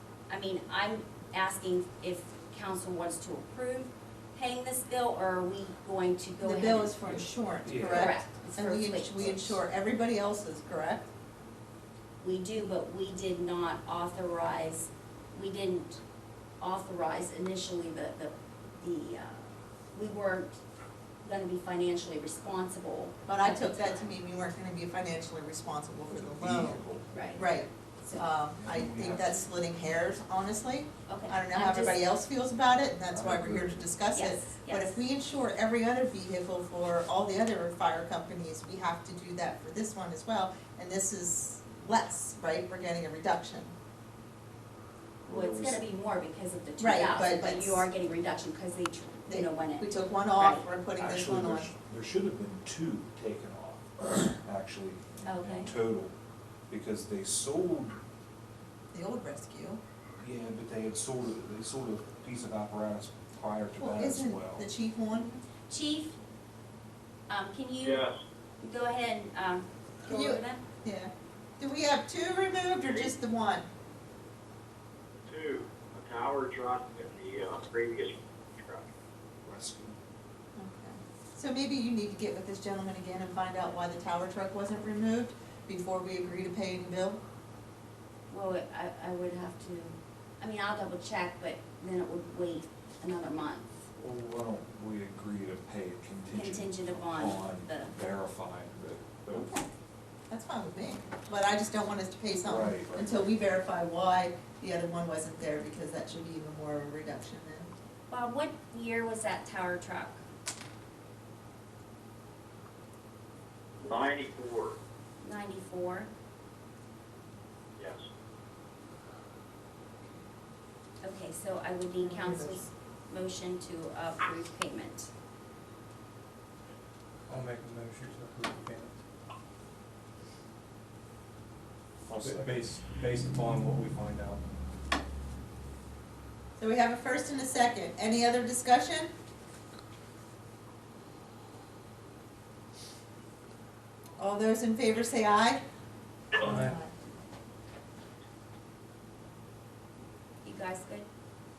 I mean, I'm asking if council wants to approve paying this bill, or are we going to go The ahead? bill and- is for insurance, Yeah. correct? It's And for we, fleet. ins- we insure everybody else's, correct? We do, but we did not authorize, we didn't authorize initially the, the, the, uh, we weren't gonna be financially responsible. But I took that to mean we weren't gonna be financially responsible for the loan. Right. Right, So, um, I think that's splitting hairs, honestly. okay. I don't know I'm how just- everybody else feels about it, and that's why we're here to discuss it. Yes, But yes. if we insure every other vehicle for all the other fire companies, we have to do that for this one as well. And this is less, right? We're getting a reduction. Well, it's gonna be more because of the two Right, thousand, but but you that's- are getting reduction because they, tr- They- you know, went We in. took one off, Right. we're putting this Actually, one on. there, sh- there should have been two taken off, actually, in- Okay. in total, because they sold, The old rescue. yeah, but they had sold, a- they sold a piece of apparatus prior to Well, that as isn't well. the chief one? Chief, um, can you Yes, go ahead and, um, go Can you- over that? Yeah. Do we have two removed or just the one? two, a tower truck and the uh, previous truck. Rescue. Okay. So maybe you need to get with this gentleman again and find out why the tower truck wasn't removed before we agree to pay any bill? Well, I, I would have to, I mean, I'll double check, but then it would wait another month Well, why don't we agree to pay a contingent? contingent upon the. verifying that, that, Okay, that's fine with me, but I just don't want us to pay something Right, right. until we verify why the other one wasn't there, because that should be even more of a reduction then. Bob, what year was that tower truck? Ninety-four, Ninety-four? yes. Okay, so I would need council's motion to approve payment. I'll make a motion to approve the payment. I'll Ba- second. Based, based upon what we find out. So we have a first and a second, any other discussion? All those in favor say aye. Aye. You guys good?